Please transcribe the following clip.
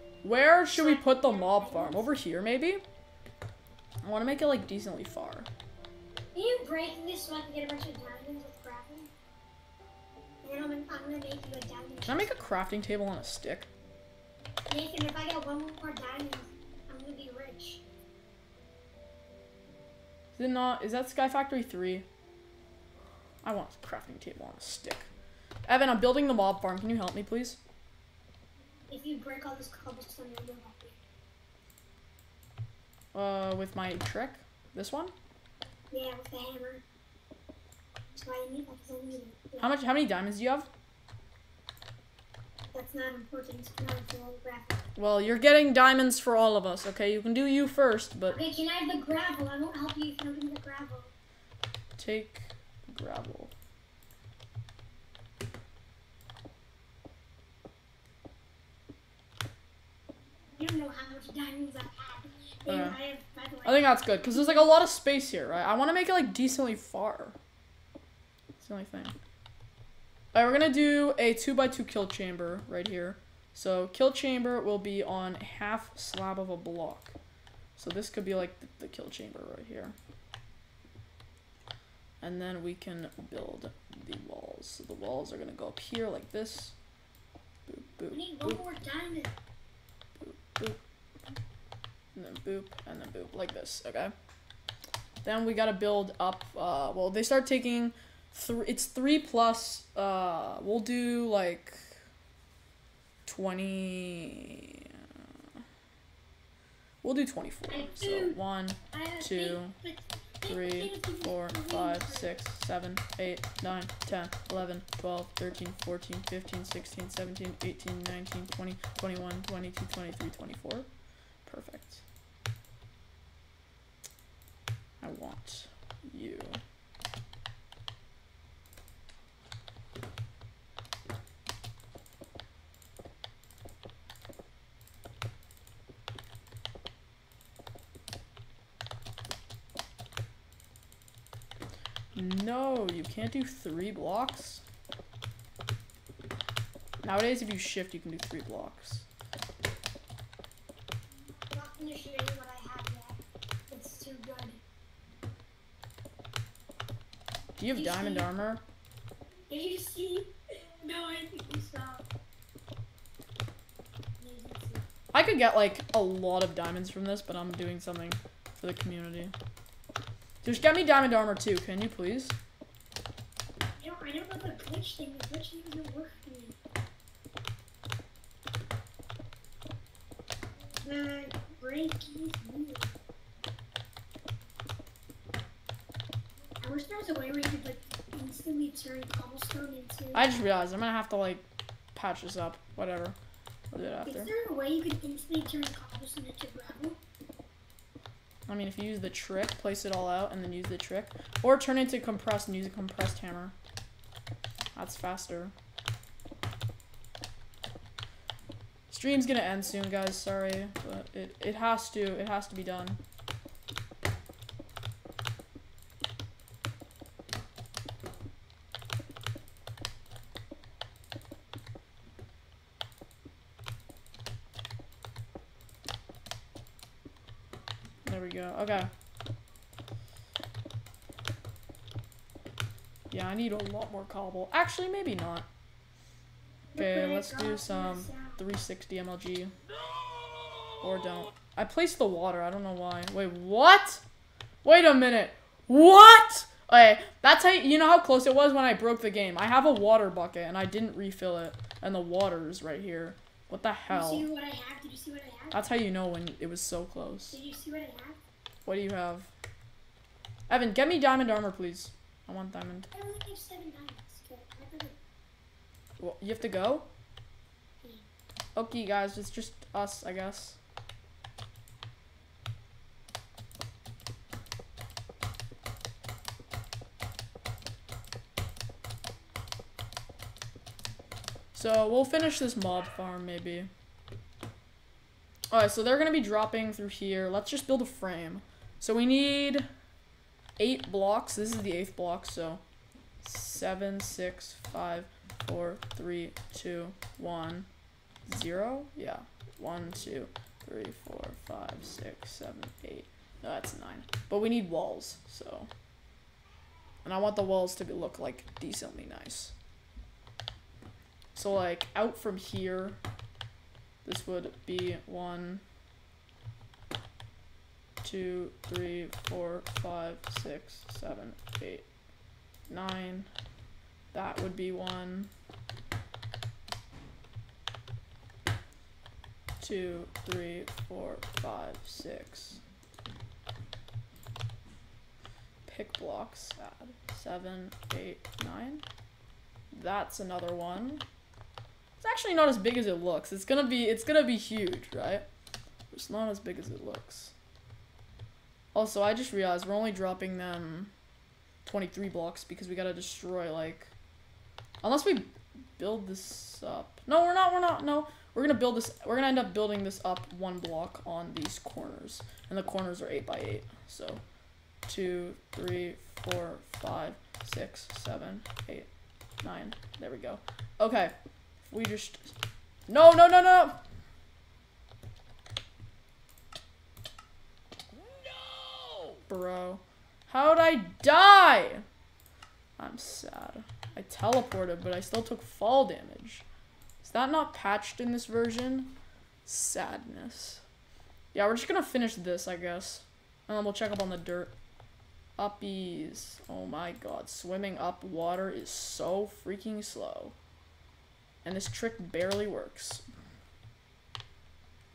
Where should we put the mob farm? Over here, maybe? I want to make it, like, decently far. Can you break this so I can get a bunch of diamonds with crafting? And then I'm, I'm gonna make you a diamond. Can I make a crafting table on a stick? Nathan, if I get one more diamond, Is it not? Is that Sky Factory 3? I want a crafting table on a stick. Evan, I'm building the mob farm. Can you help me, please? If you break all this cobblestone, you'll help me. Uh, with my trick? This one? Yeah, with the hammer. That's why I need that, because I need it. Yeah, How much? How many diamonds do you have? That's not important. It's a graphic. Well, you're getting diamonds for all of us, okay? You can do you first, but Okay, can I have the gravel? I won't help you if you don't give the gravel. take gravel. You don't know how much diamonds I. And Okay. I have, I think that's good because there's like a lot of space here, right? I want to make it like decently far. It's the only thing. Alright, we're gonna do a two by two kill chamber right here. So kill chamber will be on half slab of a block. So this could be like the, the kill chamber right here. And then we can build the walls. So the walls are gonna go up here like this. Boop, boop, I need one boop, more diamond. boop. And then boop, and then boop, like this, okay? Then we gotta build up, uh, well, they start taking, three. it's three plus, uh, we'll do like 20, uh, we'll do 24. So one, Two, three, four, five, six, seven, eight, nine, ten, eleven, twelve, thirteen, fourteen, fifteen, sixteen, seventeen, eighteen, nineteen, twenty, twenty-one, twenty-two, twenty-three, twenty-four. Perfect. I want you. You can't do three blocks. Nowadays, if you shift, you can do three blocks. Not gonna show you what I have yet. It's too good. Do you have You diamond see- armor? Did you see? No, I think you saw. You didn't see. I could get like a lot of diamonds from this, but I'm doing something for the community. Just get me diamond armor too, can you please? I don't, I don't know the glitch thing. The glitch thing doesn't work for me. Is weird. I wish there was a way where you could like instantly turn cobblestone into. I just realized I'm gonna have to like patch this up. Whatever. I'll do it Is after. there a way you could instantly turn cobblestone into gravel? I mean, if you use the trick, place it all out, and then use the trick. Or turn it to compressed and use a compressed hammer. That's faster. Stream's gonna end soon, guys. Sorry, but it, it has to. It has to be done. There we go. Okay. Yeah, I need more cobble. Actually, maybe not. Okay, Look what I let's do some 360 MLG. Or don't. I placed the water. I don't know why. Wait, what? Wait a minute. What? Okay, that's how you know how close it was when I broke the game. I have a water bucket and I didn't refill it, and the water is right here. What the Did you hell? see what I have? Did you see what I have? That's how you know when it was so close. Did you see what I have? What do you have? Evan, get me diamond armor, please. I want diamond. I only have seven diamonds. Well, you have to go? Yeah. Okay, guys, it's just us, I guess. So, we'll finish this mob farm, maybe. Alright, so they're gonna be dropping through here. Let's just build a frame. So we need eight blocks. This is the eighth block, so seven, six, five, four, three, two, one, zero. Yeah, one, two, three, four, five, six, seven, eight. No, that's nine. But we need walls, so. And I want the walls to be, look like decently nice. So like out from here, This would be one, two, three, four, five, six, seven, eight, nine. That would be one. two, three, four, five, six. Pick blocks, add seven, eight, nine. That's another one. It's actually not as big as it looks. It's gonna be it's gonna be huge, right? It's not as big as it looks. Also, I just realized we're only dropping them 23 blocks because we gotta destroy like unless we build this up. No, we're not. We're not. No, we're gonna build this. We're gonna end up building this up one block on these corners, and the corners are eight by eight. So, two, three, four, five, six, seven, eight, nine. There we go. Okay, we just. No, no, no, no. No! Bro. How'd I die? I'm sad. I teleported, but I still took fall damage. Is that not patched in this version? Sadness. Yeah, we're just gonna finish this, I guess. And then we'll check up on the dirt. Uppies. Oh my god. Swimming up water is so freaking slow. And this trick barely works.